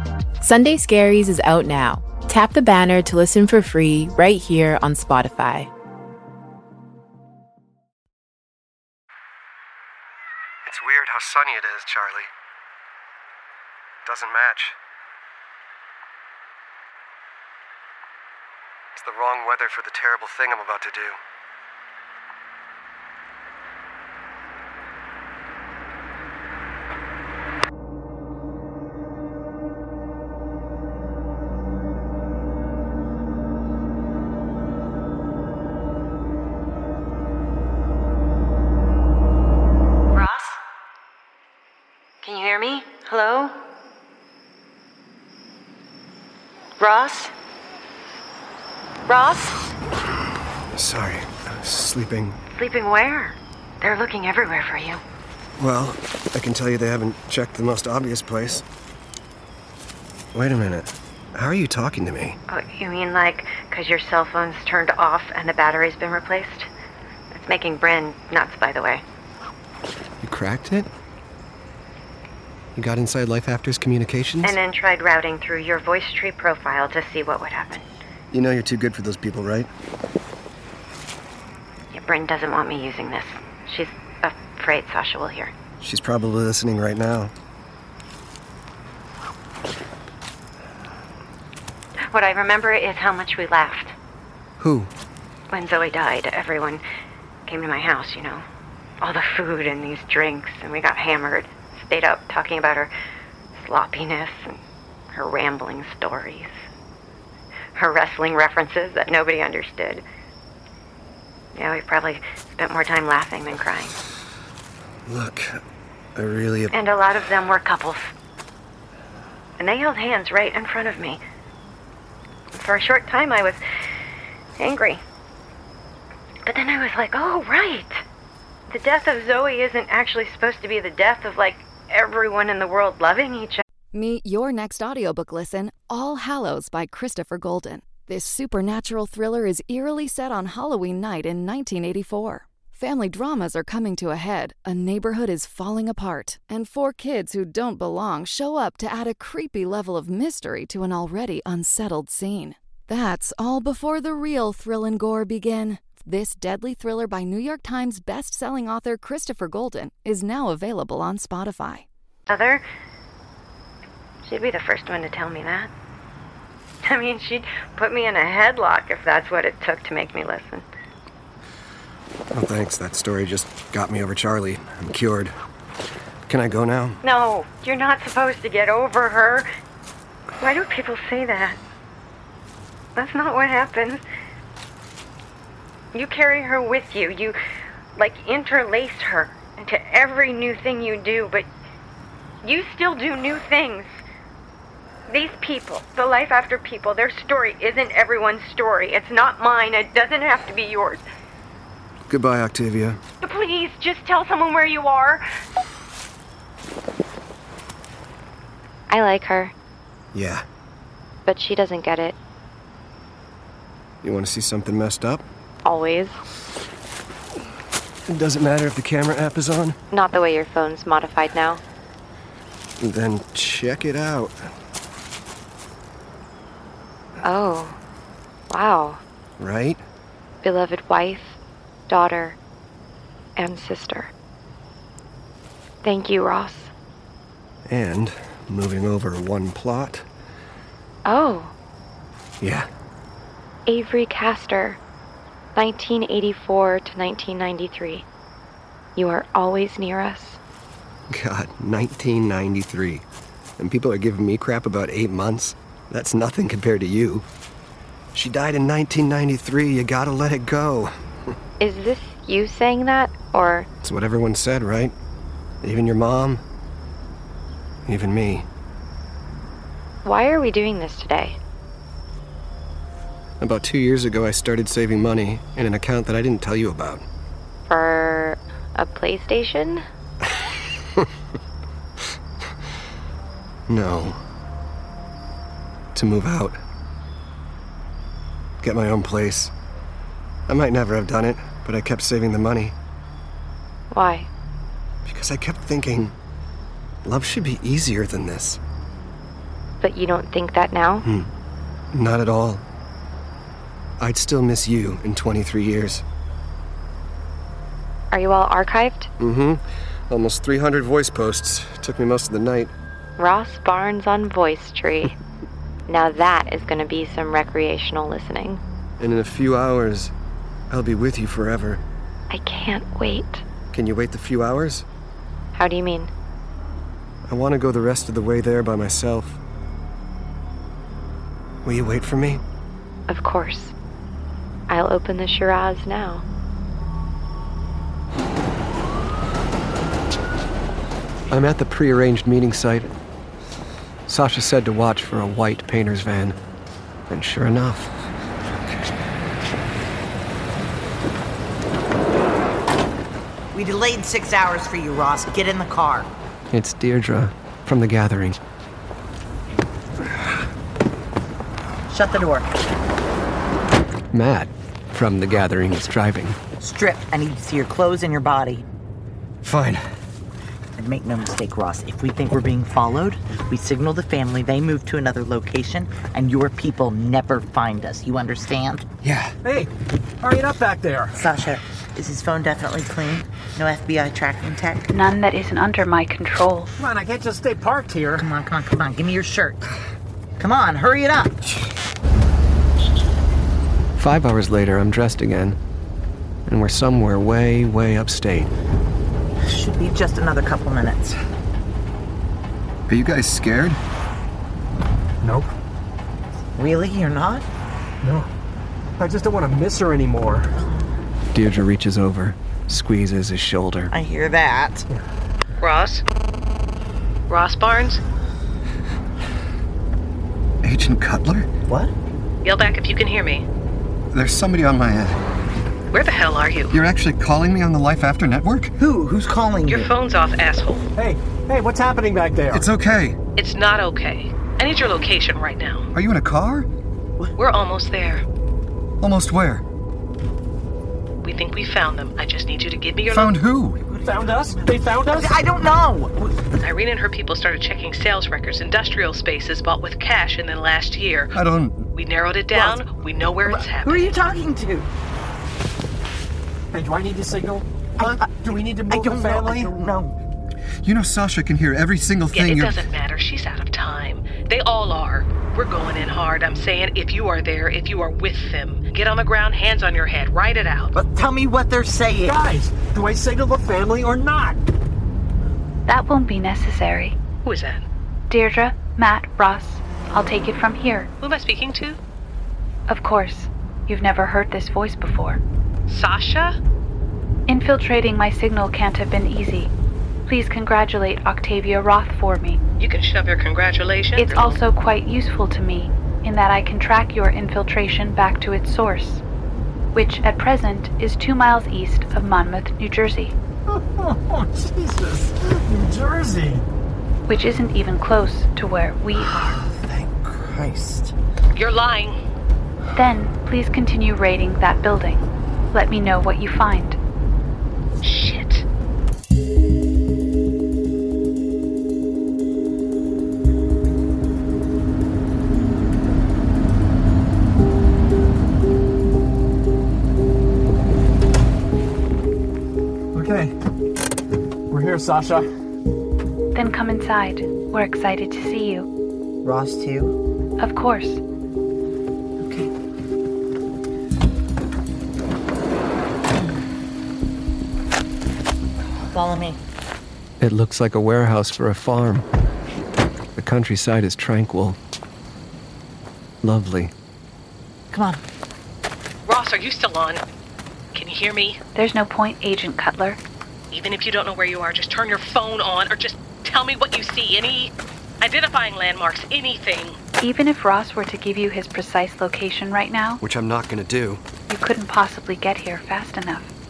Sunday Scaries is out now. Tap the banner to listen for free right here on Spotify. It's weird how sunny it is, Charlie. Doesn't match. It's the wrong weather for the terrible thing I'm about to do. Ross? Can you hear me? Hello? Ross? Ross? Sorry, I was sleeping. Sleeping where? They're looking everywhere for you. Well, I can tell you they haven't checked the most obvious place. Wait a minute. How are you talking to me? Oh, you mean like because your cell phone's turned off and the battery's been replaced? That's making Bryn nuts, by the way. You cracked it? You got inside Life After's communications? And then tried routing through your voice tree profile to see what would happen. you know you're too good for those people, right? Yeah, Bryn doesn't want me using this. She's afraid Sasha will hear. She's probably listening right now. What I remember is how much we laughed. Who? When Zoe died, everyone came to my house, you know. All the food and these drinks, and we got hammered. Stayed up talking about her sloppiness and her rambling stories. Her wrestling references that nobody understood. Yeah, we probably spent more time laughing than crying. Look, I really. And a lot of them were couples. And they held hands right in front of me. For a short time, I was angry. But then I was like, oh, right. The death of Zoe isn't actually supposed to be the death of, like, everyone in the world loving each other. Meet your next audiobook listen, All Hallows by Christopher Golden. This supernatural thriller is eerily set on Halloween night in 1984. Family dramas are coming to a head, a neighborhood is falling apart, and four kids who don't belong show up to add a creepy level of mystery to an already unsettled scene. That's all before the real thrill and gore begin. This deadly thriller by New York Times best-selling author Christopher Golden is now available on Spotify. Other? She'd be the first one to tell me that. I mean, she'd put me in a headlock if that's what it took to make me listen. Oh, thanks. That story just got me over Charlie. I'm cured. Can I go now? No, you're not supposed to get over her. Why do people say that? That's not what happens. You carry her with you. You, like, interlace her into every new thing you do, but you still do new things. These people, the life after people, their story isn't everyone's story. It's not mine. It doesn't have to be yours. Goodbye, Octavia. Please, just tell someone where you are. I like her, Yeah. but she doesn't get it. You want to see something messed up? Always. It doesn't matter if the camera app is on. Not the way your phone's modified now. Then check it out. Oh. Wow. Right? Beloved wife, daughter, and sister. Thank you, Ross. And moving over one plot. Oh, Yeah. Avery Castor, 1984 to 1993. You are always near us. God, 1993. And people are giving me crap about eight months. That's nothing compared to you. She died in 1993. You gotta let it go. Is this you saying that, or It's what everyone said, right? Even your mom. Even me. why are we doing this today? About two years ago, I started saving money in an account that I didn't tell you about. For PlayStation? No. To move out. Get my own place. I might never have done it, but I kept saving the money Why? because I kept thinking love should be easier than this. But you don't think that now? Not at all. I'd still miss you in 23 years. Are you all archived? Almost 300 voice posts. Took me most of the night. Ross Barnes on Voice Tree. now that is going to be some recreational listening. And in a few hours, I'll be with you forever. I can't wait. Can you wait the few hours? How do you mean? I want to go the rest of the way there by myself. Will you wait for me? Of course. I'll open the Shiraz now. I'm at the prearranged meeting site. Sasha said to watch for a white painter's van. And sure enough. We delayed six hours for you, Ross. Get in the car. It's Deirdre from the gathering. Shut the door. Matt from the gathering is driving. Strip. I need to see your clothes and your body. Fine. And make no mistake, Ross, if we think we're being followed, we signal the family, they move to another location, and your people never find us. You understand? Yeah. Hey, hurry it up back there. Sasha, is his phone definitely clean? No FBI tracking tech? None that isn't under my control. Come on, I can't just stay parked here. Come on, come on, come on. Give me your shirt. Come on, hurry it up. Five hours later, I'm dressed again. And we're somewhere way, way upstate. Should be just another couple minutes. Are you guys scared? Nope. Really? You're not? No. I just don't want to miss her anymore. Deirdre reaches over, squeezes his shoulder. I hear that. Ross? Ross Barnes? Agent Cutler? What? Yell back if you can hear me. There's somebody on my end. Where the hell are you? You're actually calling me on the Life After Network? Who? Who's calling Your you? phone's off, asshole. Hey, hey, what's happening back there? It's okay. It's not okay. I need your location right now. Are you in a car? We're almost there. Almost where? We think we found them. I just need you to give me your Found who? Found us? They found us? I don't know. lo- Irene and her people started checking sales records, industrial spaces bought with cash in the last year. I don't. We narrowed it down. We know where it's Who are happening. you talking to? Hey, do I need to signal? Huh? Do we need to move I don't the know. family? I don't know. You know, Sasha can hear every single Yeah, thing it you're. doesn't matter. She's out of time. They all are. We're going in hard. I'm saying if you are there, if you are with them, get on the ground, hands on your head, write it out. But tell me what they're saying. Guys, do I signal the family or not? That won't be necessary. Who is that? Deirdre, Matt, Ross, I'll take it from here. Who am I speaking to? Of course, you've never heard this voice before. Sasha? Infiltrating my signal can't have been easy. Please congratulate Octavia Roth for me. You can shove your congratulations. It's also quite useful to me in that I can track your infiltration back to its source, which at present is two miles east of Monmouth, New Jersey, Oh, Jesus. New Jersey. which isn't even close to where we are. Thank Christ. You're lying. Then, please continue raiding that building. Let me know what you find. Shit. Okay. We're here, Sasha. Then come inside. We're excited to see you. Ross, too? Of course. Okay. Follow me. It looks like a warehouse for a farm. The countryside is tranquil. Lovely. Come on. Ross, are you still on? Can you hear me? There's no point, Agent Cutler. Even if you don't know where you are, just turn your phone on or just tell me what you see. Any identifying landmarks, anything. Even if Ross were to give you his precise location right now, Which I'm not gonna do. you couldn't possibly get here fast enough.